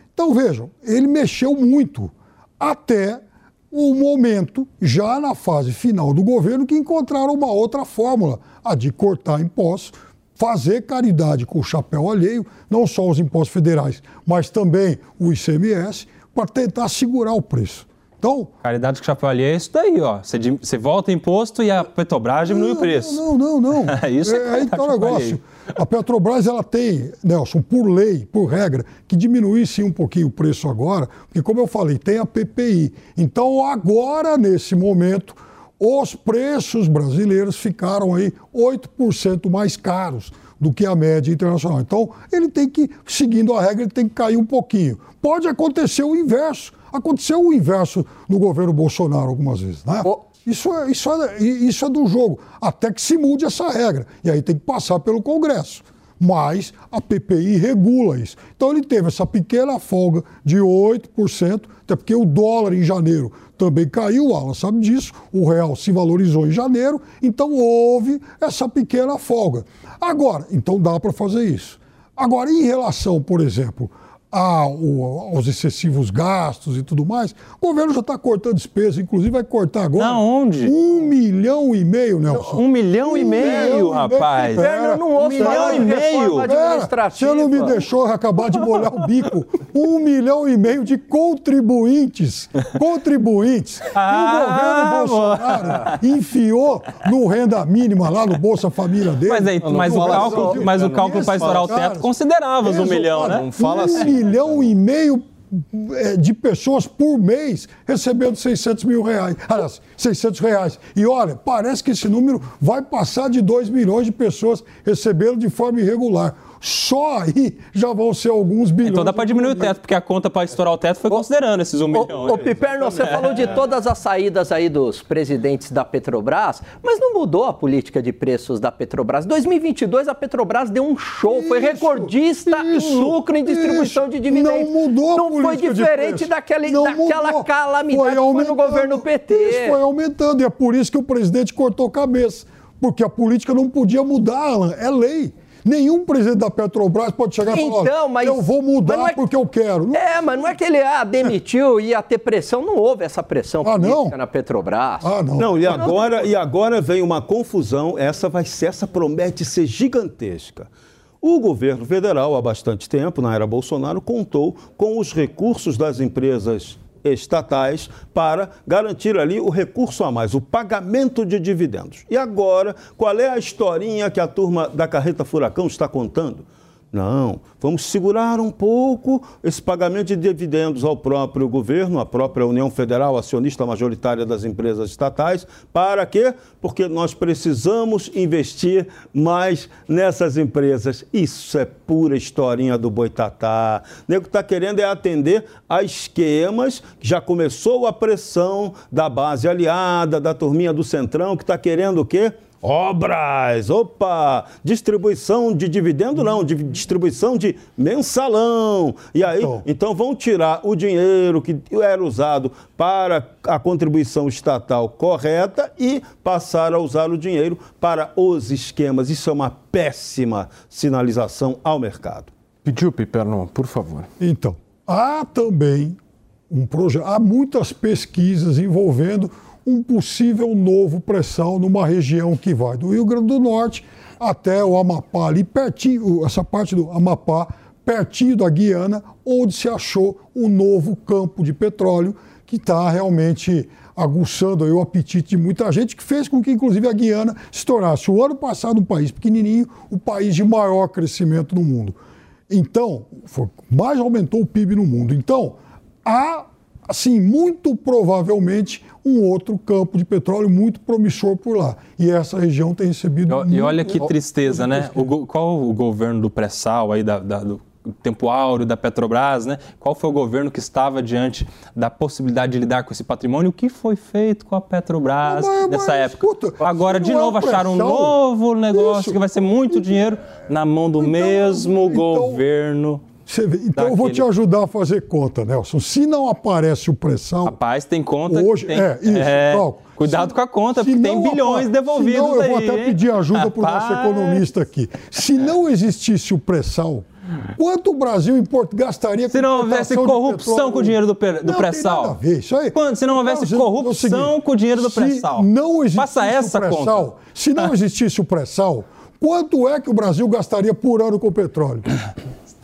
Então vejam, ele mexeu muito até o momento, já na fase final do governo, que encontraram uma outra fórmula, a de cortar impostos, fazer caridade com o chapéu alheio, não só os impostos federais, mas também o ICMS, para tentar segurar o preço. Então, Caridade com o chapéu alheio é isso daí, ó. Você, você volta imposto e a Petrobras diminui não, o preço. Não, não, não. isso é, é aí tá o negócio. A Petrobras ela tem, Nelson, por lei, por regra, que diminuir sim um pouquinho o preço agora, porque como eu falei, tem a PPI. Então agora, nesse momento, os preços brasileiros ficaram aí 8% mais caros do que a média internacional. Então, ele tem que, seguindo a regra, ele tem que cair um pouquinho. Pode acontecer o inverso. Aconteceu o inverso no governo Bolsonaro algumas vezes, né? Oh. Isso, é, isso, é, isso é do jogo, até que se mude essa regra. E aí tem que passar pelo Congresso. Mas a PPI regula isso. Então ele teve essa pequena folga de 8%, até porque o dólar em janeiro também caiu, o Alan sabe disso, o real se valorizou em janeiro, então houve essa pequena folga. Agora, então dá para fazer isso. Agora, em relação, por exemplo, aos excessivos gastos e tudo mais, o governo já está cortando despesa, inclusive vai cortar agora. Aonde? Um milhão e meio, Nelson. Um milhão um e meio, meio rapaz. Pera, não ouço um milhão e meio. Você não me deixou acabar de molhar o bico. Um milhão e meio de contribuintes. Contribuintes. Ah, e o governo Bolsonaro enfiou no renda mínima lá no Bolsa Família dele. Mas, aí, mas, o cálculo, mas o cálculo para estourar o teto considerava um milhão, né? Não fala assim milhão e meio é, de pessoas por mês recebendo 600 mil reais, aliás, 600 reais. E olha, parece que esse número vai passar de 2 milhões de pessoas recebendo de forma irregular só aí já vão ser alguns bilhões. Então dá para diminuir o teto, porque a conta para estourar o teto foi considerando esses um milhão. Ô, Piperno, você falou de todas as saídas aí dos presidentes da Petrobras, mas não mudou a política de preços da Petrobras. Em 2022 a Petrobras deu um show, foi recordista isso, em lucro em distribuição isso. de dividendos. Não mudou a Não foi diferente daquele, daquela mudou. calamidade foi que foi no governo PT. Isso foi aumentando e é por isso que o presidente cortou cabeça, porque a política não podia mudar, Alan, é lei. Nenhum presidente da Petrobras pode chegar e falar, então, mas, eu vou mudar é, porque eu quero. É, mas não é que ele ah, demitiu e ia ter pressão. Não houve essa pressão ah, não? na Petrobras. Ah, não. Não, e agora, e agora vem uma confusão. Essa vai ser, essa promete ser gigantesca. O governo federal, há bastante tempo, na era Bolsonaro, contou com os recursos das empresas estatais para garantir ali o recurso a mais, o pagamento de dividendos. E agora, qual é a historinha que a turma da carreta Furacão está contando? Não, vamos segurar um pouco esse pagamento de dividendos ao próprio governo, à própria União Federal, acionista majoritária das empresas estatais. Para quê? Porque nós precisamos investir mais nessas empresas. Isso é pura historinha do boitatá. O nego está querendo é atender a esquemas, que já começou a pressão da base aliada, da turminha do Centrão, que está querendo o quê? Obras, opa, distribuição de dividendo não, de distribuição de mensalão. E aí, então, então vão tirar o dinheiro que era usado para a contribuição estatal correta e passar a usar o dinheiro para os esquemas. Isso é uma péssima sinalização ao mercado. Pediu, Piperno, por favor. Então, há também um projeto, há muitas pesquisas envolvendo um possível novo pré-sal numa região que vai do Rio Grande do Norte até o Amapá, ali pertinho, essa parte do Amapá, pertinho da Guiana, onde se achou um novo campo de petróleo que está realmente aguçando o apetite de muita gente, que fez com que, inclusive, a Guiana se tornasse, o ano passado, um país pequenininho, o país de maior crescimento no mundo. Então, foi, mais aumentou o PIB no mundo. Então, há, assim, muito provavelmente um outro campo de petróleo muito promissor por lá. E essa região tem recebido. E, e olha que tristeza, né? O, qual o governo do pré-sal aí, da, da, do tempo áureo da Petrobras, né? Qual foi o governo que estava diante da possibilidade de lidar com esse patrimônio? O que foi feito com a Petrobras mas, nessa mas, época? Escuta, Agora, de novo, é acharam um novo negócio Isso. que vai ser muito dinheiro na mão do então, mesmo então, governo. Vê, então eu vou te ajudar a fazer conta, Nelson. Se não aparece o pré-sal. Rapaz, tem conta. Hoje, tem, é, isso, é, Cuidado se, com a conta, porque tem bilhões devolvidos. Não, eu vou até hein? pedir ajuda para o nosso economista aqui. Se não existisse o pré-sal, Quanto o Brasil gastaria Se não houvesse corrupção com o dinheiro do, do pré-sal? Aí. Quando, se não houvesse não, corrupção com o dinheiro do pré-sal? Não existisse Faça essa o pré-sal. Se não existisse o pré-sal, quanto é que o Brasil gastaria por ano com o petróleo?